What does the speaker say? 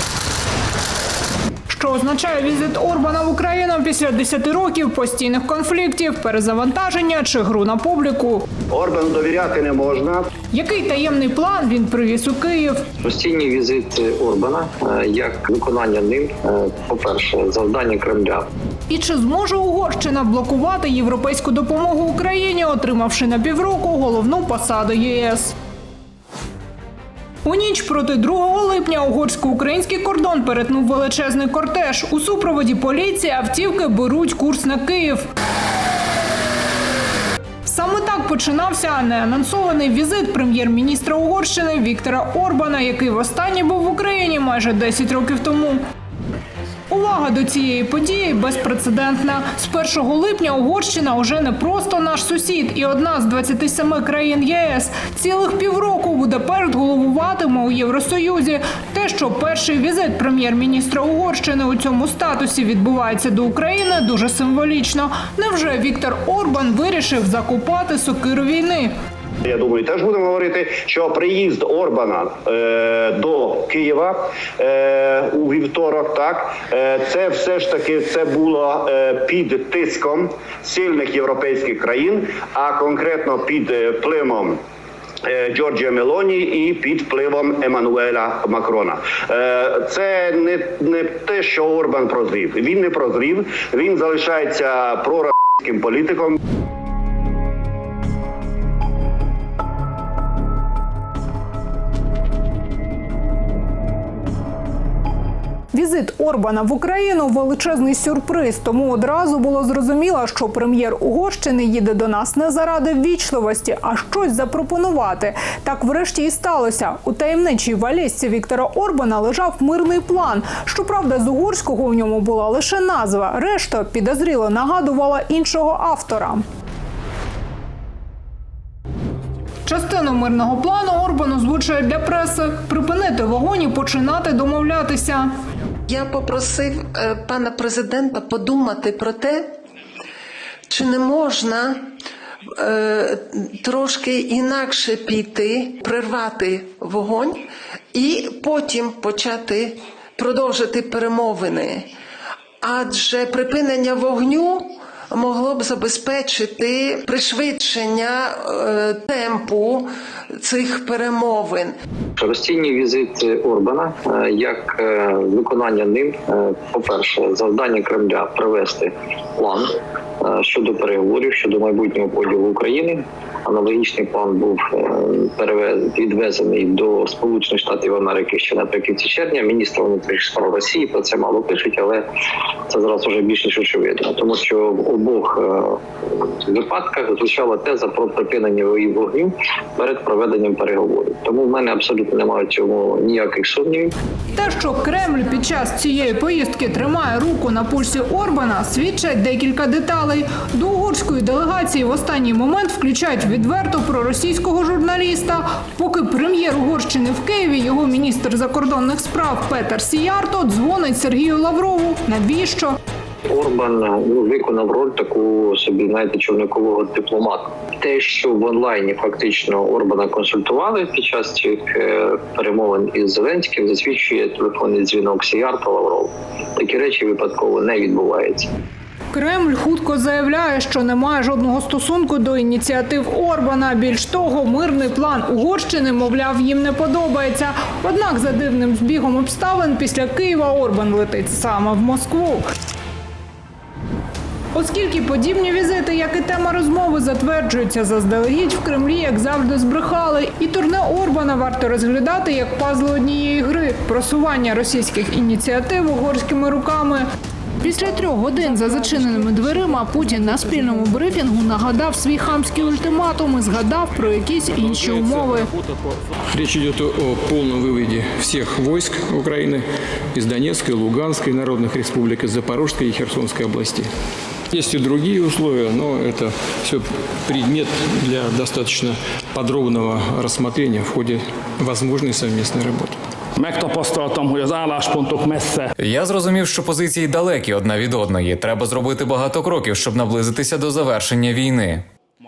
Що означає візит Орбана в Україну після 10 років постійних конфліктів, перезавантаження чи гру на публіку? Орбану довіряти не можна. Який таємний план він привіз у Київ? Постійні візити Орбана е, як виконання ним, е, по-перше, завдання Кремля. І чи зможе Угорщина блокувати європейську допомогу Україні, отримавши на півроку головну посаду ЄС? У ніч проти 2 липня угорсько-український кордон перетнув величезний кортеж. У супроводі поліції автівки беруть курс на Київ. Саме так починався неанонсований візит прем'єр-міністра Угорщини Віктора Орбана, який востаннє був в Україні майже 10 років тому. Увага до цієї події безпрецедентна. З 1 липня Угорщина уже не просто наш сусід і одна з 27 країн ЄС. Цілих півроку Будапешт головуватиме у Євросоюзі. Те, що перший візит прем'єр-міністра Угорщини у цьому статусі відбувається до України, дуже символічно. Невже Віктор Орбан вирішив закупати сокиру війни? Я думаю, теж будемо говорити, що приїзд Орбана е, до Києва е, у вівторок, так е, це все ж таки це було е, під тиском сильних європейських країн, а конкретно під е, впливом. е, Джорджія Мелоні і під впливом Еммануеля Макрона. Е, Це не, не те, що Орбан прозрів. Він не прозрів. Він залишається проросійським політиком. Візит Орбана в Україну величезний сюрприз. Тому одразу було зрозуміло, що прем'єр Угорщини їде до нас не заради ввічливості, а щось запропонувати. Так врешті і сталося. У таємничій валізці Віктора Орбана лежав мирний план. Щоправда, з угорського у ньому була лише назва. Решта підозріло нагадувала іншого автора. Частину мирного плану Орбан озвучує для преси припинити вогонь і починати домовлятися. Я попросив е, пана президента подумати про те, чи не можна е, трошки інакше піти, прервати вогонь і потім почати продовжити перемовини. Адже припинення вогню могло б забезпечити пришвидшення е, темпу цих перемовин. Постійні візити Орбана е, як е, виконання ним, е, по-перше, завдання Кремля привести план щодо переговорів щодо майбутнього поділу України. Аналогічний план був відвезений до Сполучених Штатів Америки ще наприкінці червня. Міністр внутрішніх справ Росії про це мало пишуть, але це зараз вже більш ніж очевидно, тому що обох е, випадках звучала теза про припинення вогню перед проведенням переговорів. Тому в мене абсолютно немає в цьому ніяких сумнівів. Те, що Кремль під час цієї поїздки тримає руку на пульсі Орбана, свідчать декілька деталей. До угорської делегації в останній момент включають відверто проросійського журналіста. Поки прем'єр Угорщини в Києві, його міністр закордонних справ Петер Сіярто дзвонить Сергію Лаврову. Навіщо? Орбан ну, виконав роль таку собі, знаєте, човникового дипломата. Те, що в онлайні фактично Орбана консультували під час цих е, перемовин із Зеленським, засвідчує телефонний дзвінок Сіярта Лавров. Такі речі випадково не відбуваються. Кремль хутко заявляє, що не має жодного стосунку до ініціатив Орбана. Більш того, мирний план Угорщини, мовляв, їм не подобається. Однак, за дивним збігом обставин, після Києва Орбан летить саме в Москву. Оскільки подібні візити, як і тема розмови, затверджуються заздалегідь в Кремлі, як завжди збрехали, і турне Орбана варто розглядати як пазли однієї гри просування російських ініціатив угорськими руками. Після трьох годин за зачиненими дверима Путін на спільному брифінгу нагадав свій хамський ультиматум і згадав про якісь інші умови. Річ йде о повному виводі всіх військ України із Донецької, Луганської, народних республік, Запорожської і Херсонської області. Есть и другие условия, но это все предмет для достаточно подробного рассмотрения в ходе возможной совместной работы. Megtapasztaltam, hogy az álláspontok messze Я зрозумів, що позиції далекі одна від одної. Треба зробити багато кроків, щоб наблизитися до завершення війни.